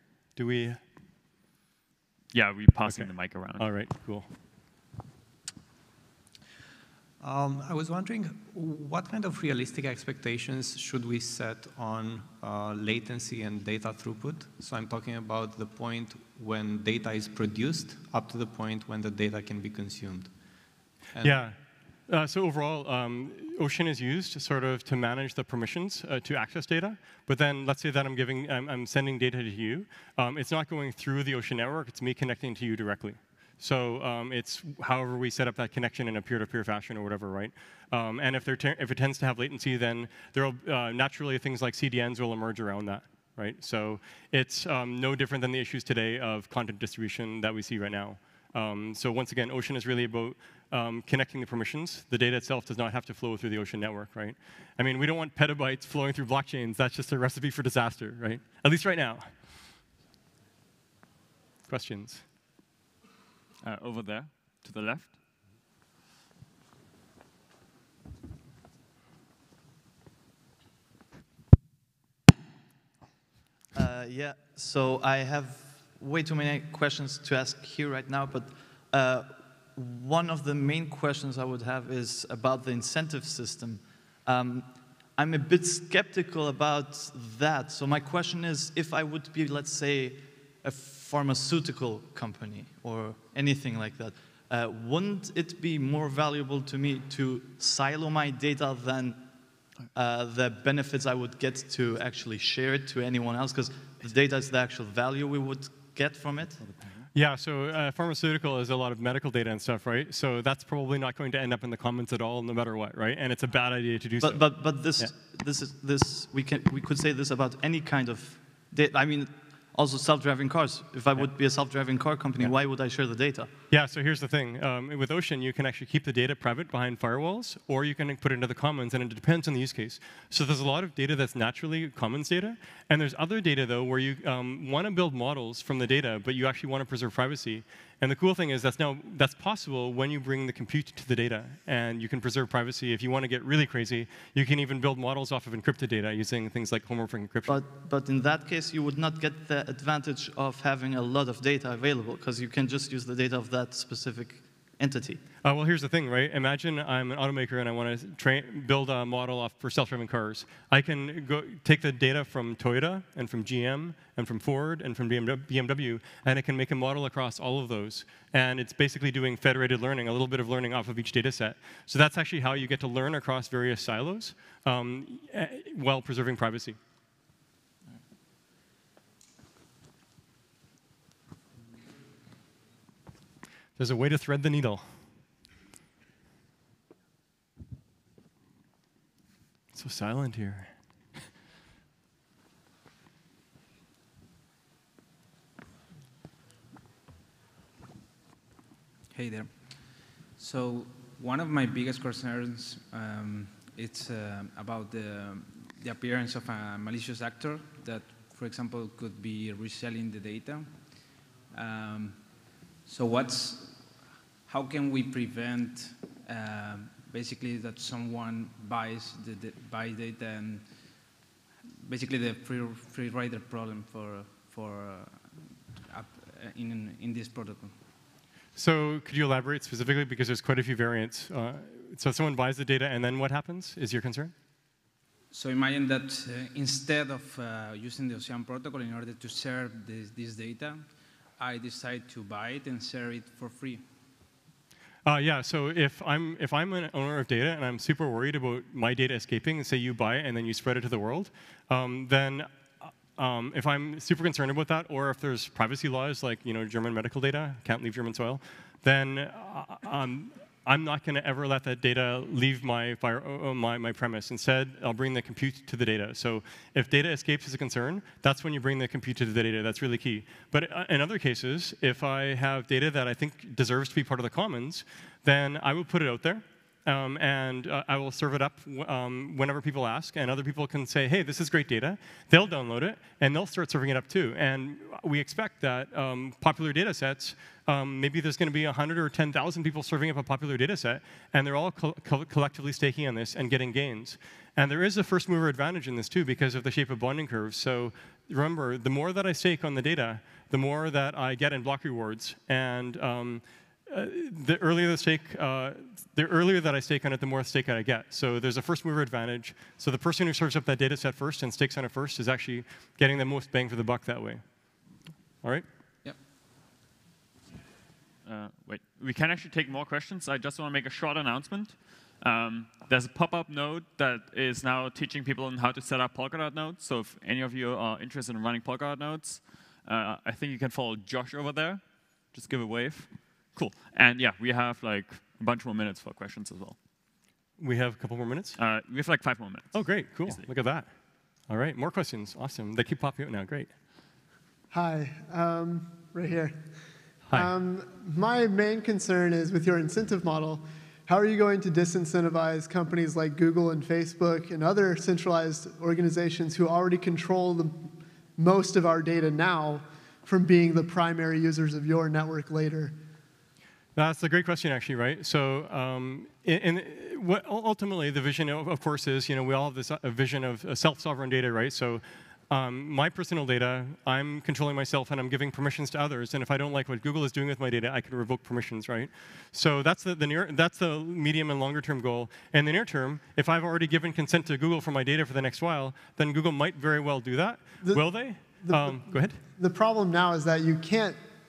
Do we? Yeah, we passing okay. the mic around. All right, cool. Um, I was wondering, what kind of realistic expectations should we set on uh, latency and data throughput? So I'm talking about the point when data is produced up to the point when the data can be consumed. And yeah. Uh, so overall, um, Ocean is used sort of to manage the permissions uh, to access data. But then let's say that I'm giving, I'm, I'm sending data to you. Um, it's not going through the Ocean network. It's me connecting to you directly. So um, it's however we set up that connection in a peer-to-peer -peer fashion or whatever, right? Um, and if, if it tends to have latency, then there will uh, naturally things like CDNs will emerge around that, right? So it's um, no different than the issues today of content distribution that we see right now. Um, so once again, Ocean is really about um, connecting the permissions. The data itself does not have to flow through the Ocean network, right? I mean, we don't want petabytes flowing through blockchains. That's just a recipe for disaster, right? At least right now. Questions? Uh, over there, to the left. Uh, yeah, so I have way too many questions to ask here right now, but uh, one of the main questions I would have is about the incentive system. Um, I'm a bit skeptical about that. So my question is, if I would be, let's say, a pharmaceutical company or anything like that, uh, wouldn't it be more valuable to me to silo my data than uh, the benefits I would get to actually share it to anyone else? Because the data is the actual value we would get from it. Yeah, so uh, pharmaceutical is a lot of medical data and stuff, right? So that's probably not going to end up in the commons at all, no matter what, right? And it's a bad idea to do but, so. But but this Yeah. this is this we can we could say this about any kind of data. I mean, also self-driving cars. If I would be a self-driving car company, Yeah. why would I share the data? Yeah, so here's the thing. Um, with Ocean, you can actually keep the data private behind firewalls, or you can put it into the commons, and it depends on the use case. So there's a lot of data that's naturally commons data, and there's other data, though, where you um, want to build models from the data, but you actually want to preserve privacy. And the cool thing is that's now that's possible when you bring the compute to the data, and you can preserve privacy. If you want to get really crazy, you can even build models off of encrypted data using things like homomorphic encryption. But but in that case, you would not get the advantage of having a lot of data available because you can just use the data of that specific entity. Uh, well, here's the thing, right? Imagine I'm an automaker and I want to build a model off for self-driving cars. I can go take the data from Toyota and from GM and from Ford and from BMW, and I can make a model across all of those. And it's basically doing federated learning, a little bit of learning off of each data set. So that's actually how you get to learn across various silos um, eh, while preserving privacy. There's a way to thread the needle. so silent here. Hey there. So one of my biggest concerns um, it's uh, about the, the appearance of a malicious actor that, for example, could be reselling the data. Um, so what's how can we prevent uh, basically that someone buys the, the buys data and basically the free free rider problem for for uh, uh, in in this protocol? So could you elaborate specifically because there's quite a few variants. Uh, so someone buys the data and then what happens is your concern? So imagine that uh, instead of uh, using the Ocean protocol in order to share this, this data, I decide to buy it and share it for free. Uh, yeah, so if I'm, if I'm an owner of data and I'm super worried about my data escaping, and say you buy it and then you spread it to the world, um, then um, if I'm super concerned about that, or if there's privacy laws like you know German medical data can't leave German soil, then uh, um, I'm not going to ever let that data leave my, fire, uh, my, my premise. Instead, I'll bring the compute to the data. So if data escapes is a concern, that's when you bring the compute to the data. That's really key. But uh, in other cases, if I have data that I think deserves to be part of the commons, then I will put it out there. Um, and uh, I will serve it up um, whenever people ask, and other people can say, "Hey, this is great data." They'll download it, and they'll start serving it up too. And we expect that um, popular data sets, um, maybe there's going to be 100 or 10,000 people serving up a popular data set, and they're all co co collectively staking on this and getting gains. And there is a first mover advantage in this too because of the shape of bonding curves. So remember, the more that I stake on the data, the more that I get in block rewards, and um, uh, the earlier the stake, uh, the earlier that I stake on it, the more stake I get. So there's a first mover advantage. So the person who serves up that data set first and stakes on it first is actually getting the most bang for the buck that way. All right? Yep. Uh, wait, we can actually take more questions. I just want to make a short announcement. Um, there's a pop-up node that is now teaching people on how to set up Polkadot nodes. So if any of you are interested in running Polkadot nodes, uh, I think you can follow Josh over there. Just give a wave. Cool. And yeah, we have like a bunch more minutes for questions as well. We have a couple more minutes. Uh, we have like five more minutes. Oh, great, cool. Easily. Look at that. All right, more questions. Awesome. They keep popping out now. Great. Hi, um, right here. Hi. Um, my main concern is with your incentive model, how are you going to disincentivize companies like Google and Facebook and other centralized organizations who already control the, most of our data now from being the primary users of your network later? That's a great question, actually, right? So, um, and what ultimately the vision, of course, is you know we all have this a vision of self-sovereign data, right? So, um, my personal data, I'm controlling myself and I'm giving permissions to others. And if I don't like what Google is doing with my data, I can revoke permissions, right? So that's the, the near, that's the medium and longer term goal. And the near term, if I've already given consent to Google for my data for the next while, then Google might very well do that. The, Will they? The, um, go ahead. The problem now is that you can't